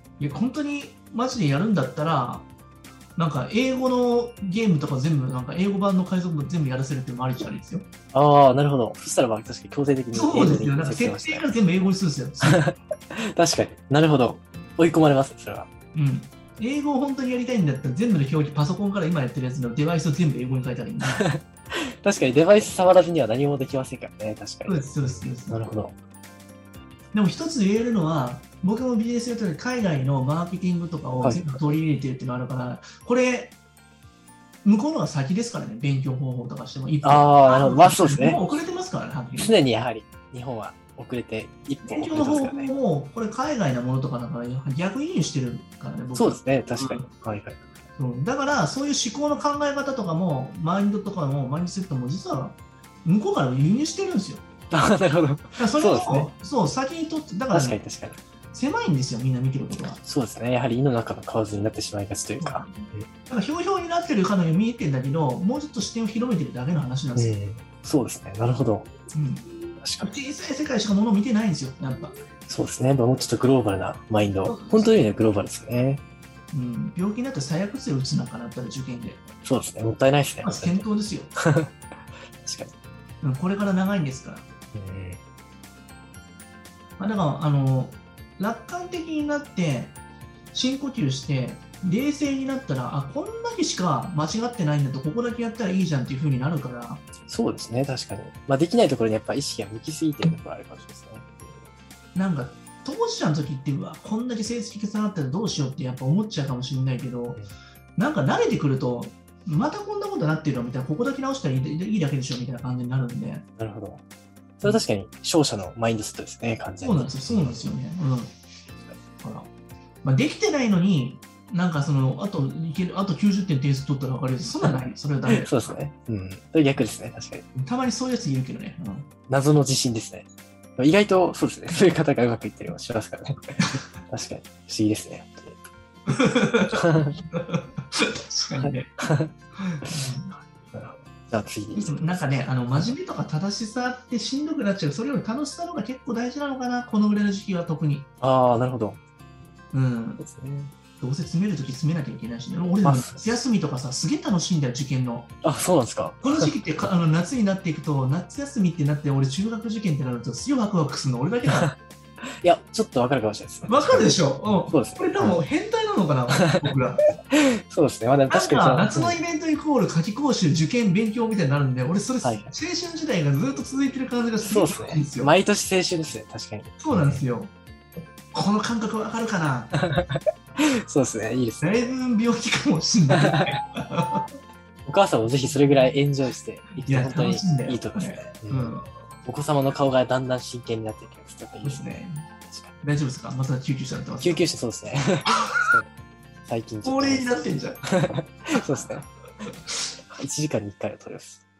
いや本当にマジでやるんだったら、なんか英語のゲームとか全部、なんか英語版の海賊も全部やらせるっていうのもありっちゃありですよ。ああ、なるほど。そしたらまあ確かに強制的にそうですよ。なんか設定を設して定から全部英語にするんです よ。確かになるほど。追い込まれますね、それは。うん。英語を本当にやりたいんだったら全部の表記、パソコンから今やってるやつのデバイスを全部英語に変えたらい いんだ。確かにデバイス触らずには何もできませんからね、確かそうにで。す、そうです。そうですなるほど。でも一つ言えるのは、僕もビジネスやってる海外のマーケティングとかをはい全部取り入れてるっていうのがあるから、これ、向こうのが先ですからね、勉強方法とかしても。一歩ああ、なるほど。まあそうですね。もう遅れてますからね、はっきり言って常にやはり日本は遅れて一歩勉遅強れてまのすか方らね。法を、これ海外のものとかだから逆輸入してるからね、僕そうですね、確かに。はいはい。そうだから、そういう思考の考え方とかも、マインドとかも、マインドセットも、実は向こうから輸入してるんですよ。ああ、なるほど。確だからそれをそうですねそう先にとって、だからね、かに確かに。狭いんですよ、みんな見てることは。そうですね。やはり胃の中の蛙になってしまいがちというか。だからひょうひょうになってるかのように見えてんだけど、もうちょっと視点を広めてるだけの話なんですよ。そうですね。なるほど。うん確かに。小さい世界しかものを見てないんですよ、やっぱ。そうですね。やっぱもうちょっとグローバルなマインド。本当にね、グローバルですね。うん、病気になって最悪ですよ、うつなんかなったら受験で。そうですね。もったいないですね。まず 確転倒ですよ。かに。うんこれから長いんですから。うんまあ、だからあの楽観的になって深呼吸して冷静になったらあこんだけしか間違ってないんだとここだけやったらいいじゃんっていう風になるからそうですね。確かに。まあ、できないところにやっぱ意識が向きすぎてるところがあるかもしれないですね。なんか当事者の時ってうわこんだけ成績が下がったらどうしようってやっぱ思っちゃうかもしれないけどなんか慣れてくるとまたこんなことなってるよみたいな、ここだけ直したらいいいいだけでしょみたいな感じになるんで、なるほど。それは確かに勝者のマインドセットですね、完全そに。うなんですよ、そうなんですよね。うん。だから、まあ、できてないのに、なんかその、あといける、あと90点点数取ったら分かるやつ、そんなんない、それはダメそうですね。うん。それ逆ですね、確かに。たまにそういうやついるけどね。うん謎の自信ですね。意外とそうですね、そういう方がうまくいったりもします からね。確かに、不思議ですね。本当に確かにね。 なるほどじゃあ次うんなんかね、あの真面目とか正しさってしんどくなっちゃう、それより楽しさの方が結構大事なのかな、このぐらいの時期は特に。ああ、なるほど。うんそう、ですね。どうせ詰めるとき詰めなきゃいけないし、ね、俺、まあ夏休みとかさ、すげえ楽しいんだよ、受験の。あ、そうなんですか。この時期ってかあの夏になっていくと、夏休みってなって、俺、中学受験ってなると、すげえワクワクするの、俺だ けだ。いや、ちょっとわかるかもしれないですね。わかるでしょ、うん、そうですねこれ多分変態なのかな、僕ら。そうですね。まあでもなん確かにそかの夏のイベントイコール夏季講習、受験、勉強みたいになるんで、俺、それ、はい青春時代がずっと続いてる感じがすそうごですくいいんですね。よ。毎年青春ですね、確かに。そうなんですよ。この感覚わかるかなそうですね、いいですだね。いぶ病気かもし んない。お母さんもぜひそれぐらいエンジョイして、いや本当に楽しいんだよいいとこですね。ううんん、お子様の顔がだんだん真剣になっていきます。ちょっといいでですすね。ね。確かに大丈夫ですかまた救急車になってます。救急車そうです ね。ちょっと最近ちょっ高と。齢になってんじゃん。そうですね。1時間に1回は取れます。